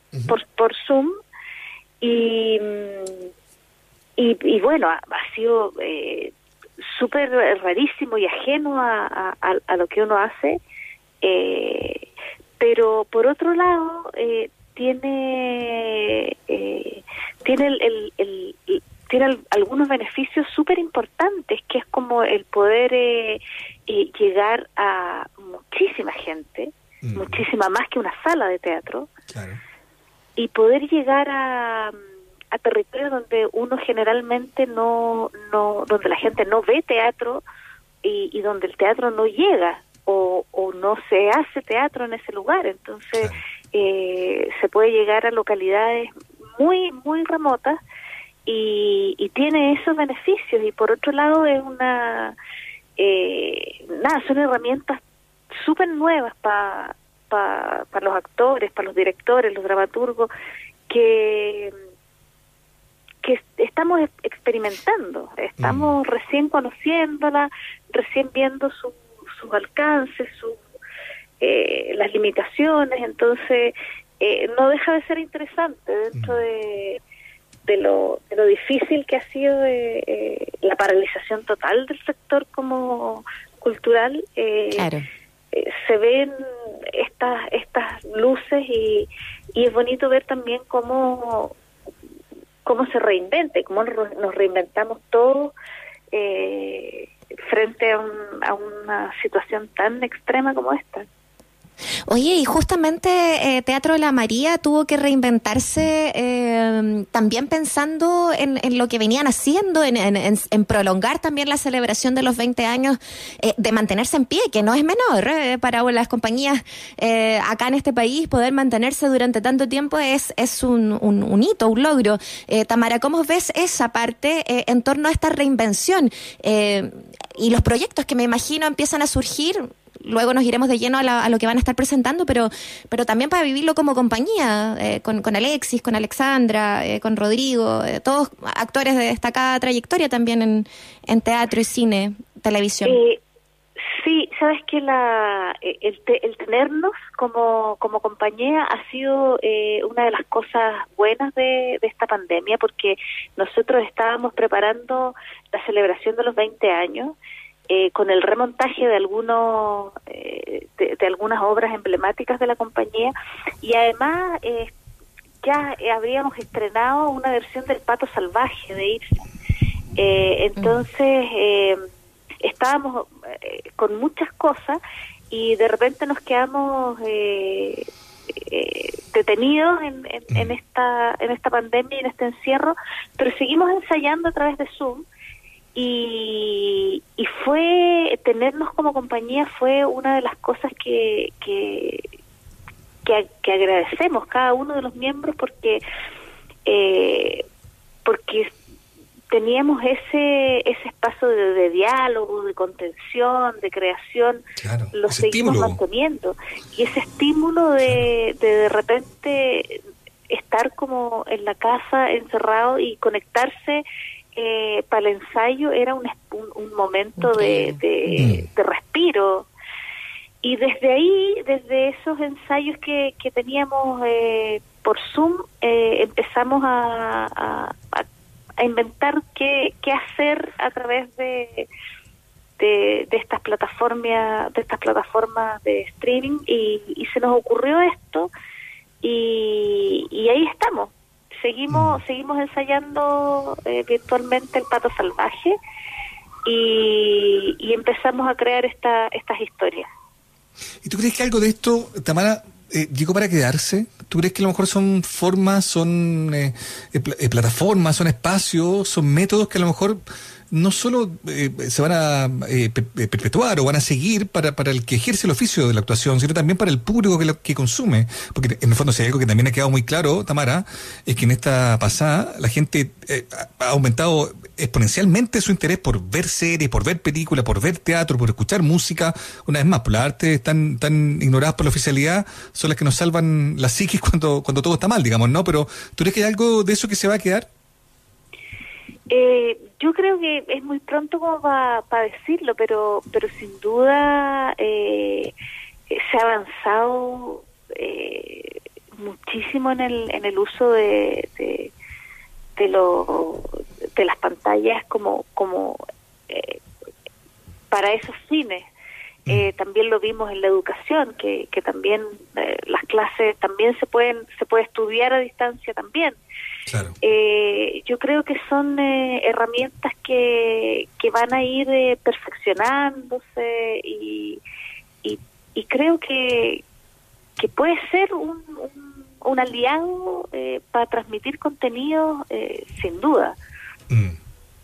por, por Zoom, y, mm, y, bueno, ha, sido eh, súper rarísimo y ajeno a, a, lo que uno hace. Eh, pero por otro lado eh, tiene eh, tiene el, el, tiene algunos beneficios súper importantes que es como el poder eh, llegar a muchísima gente mm. muchísima más que una sala de teatro y poder llegar a a territorios donde uno generalmente no no donde la gente no ve teatro y, y donde el teatro no llega o, o no se hace teatro en ese lugar. Entonces eh, se puede llegar a localidades muy, muy remotas y, y tiene esos beneficios. Y por otro lado es una... Eh, nada, son herramientas súper nuevas para para los actores, para los directores, los dramaturgos, que que estamos experimentando, estamos mm. recién conociéndola, recién viendo su, sus alcances, sus eh, las limitaciones, entonces eh, no deja de ser interesante dentro de, de, lo, de lo difícil que ha sido eh, la paralización total del sector como cultural. se ven estas estas luces y, y es bonito ver también cómo cómo se reinvente, cómo nos reinventamos todos eh, frente a, un, a una situación tan extrema como esta. Oye, y justamente eh, Teatro de la María tuvo que reinventarse eh, también pensando en, lo que venían haciendo, en, prolongar también la celebración de los 20 años, eh, de mantenerse en pie, que no es menor para las compañías acá en este país, poder mantenerse durante tanto tiempo es, es un, un hito, un logro. Tamara, ¿cómo ves esa parte en torno a esta reinvención? y los proyectos que me imagino empiezan a surgir luego nos iremos de lleno a, lo que van a estar presentando, pero, pero también para vivirlo como compañía, eh, con, con, Alexis, con Alexandra, eh, con Rodrigo, eh, todos actores de destacada trayectoria también en, en teatro y cine, televisión. sí, sabes que la, el, el, tenernos como, como compañía ha sido una de las cosas buenas de, de esta pandemia, porque nosotros estábamos preparando la celebración de los 20 años eh, con el remontaje de algunos eh, de, algunas obras emblemáticas de la compañía y además eh, ya habríamos estrenado una versión del Pato Salvaje de Irse. entonces estábamos con muchas cosas y de repente nos quedamos detenidos en, en, esta en esta pandemia y en este encierro, pero seguimos ensayando a través de Zoom y, y fue tenernos como compañía fue una de las cosas que, que, que, agradecemos cada uno de los miembros porque eh, porque teníamos ese ese espacio de, diálogo, de contención, de creación, lo seguimos manteniendo. Y ese estímulo de, de de repente estar como en la casa encerrado y conectarse eh, para el ensayo era un, un, momento de, mm. de, respiro. Y desde ahí, desde esos ensayos que, que teníamos eh, por Zoom, eh, empezamos a, a, inventar qué, qué hacer a través de, de, estas plataformas de estas plataformas de streaming y, y se nos ocurrió esto y, y ahí estamos seguimos seguimos ensayando eh, virtualmente el pato salvaje y, empezamos a crear esta, estas historias. ¿Y tú crees que algo de esto, Tamara, eh, llegó para quedarse? ¿Tú crees que a lo mejor son formas, son eh, plataformas, son espacios, son métodos que a lo mejor no solo eh, se van a eh, eh, perpetuar o van a seguir para, para el que ejerce el oficio de la actuación, sino también para el público que, lo, que consume. Porque en el fondo, si hay algo que también ha quedado muy claro, Tamara, es que en esta pasada la gente ha aumentado exponencialmente su interés por ver series, por ver películas, por ver teatro, por escuchar música. Una vez más, por las artes tan, tan ignoradas por la oficialidad son las que nos salvan la psiquis cuando, cuando todo está mal, digamos, ¿no? Pero ¿tú crees que hay algo de eso que se va a quedar? Eh, yo creo que es muy pronto como para decirlo, pero, pero sin duda eh, se ha avanzado eh, muchísimo en el, en el uso de, de, de, lo, de las pantallas como, como eh, para esos fines. Eh, mm. también lo vimos en la educación, que, que también eh, las clases también se pueden se puede estudiar a distancia también. Eh, yo creo que son herramientas que, que van a ir perfeccionándose y, y, creo que, que puede ser un, un, aliado para transmitir contenido sin duda. Mm.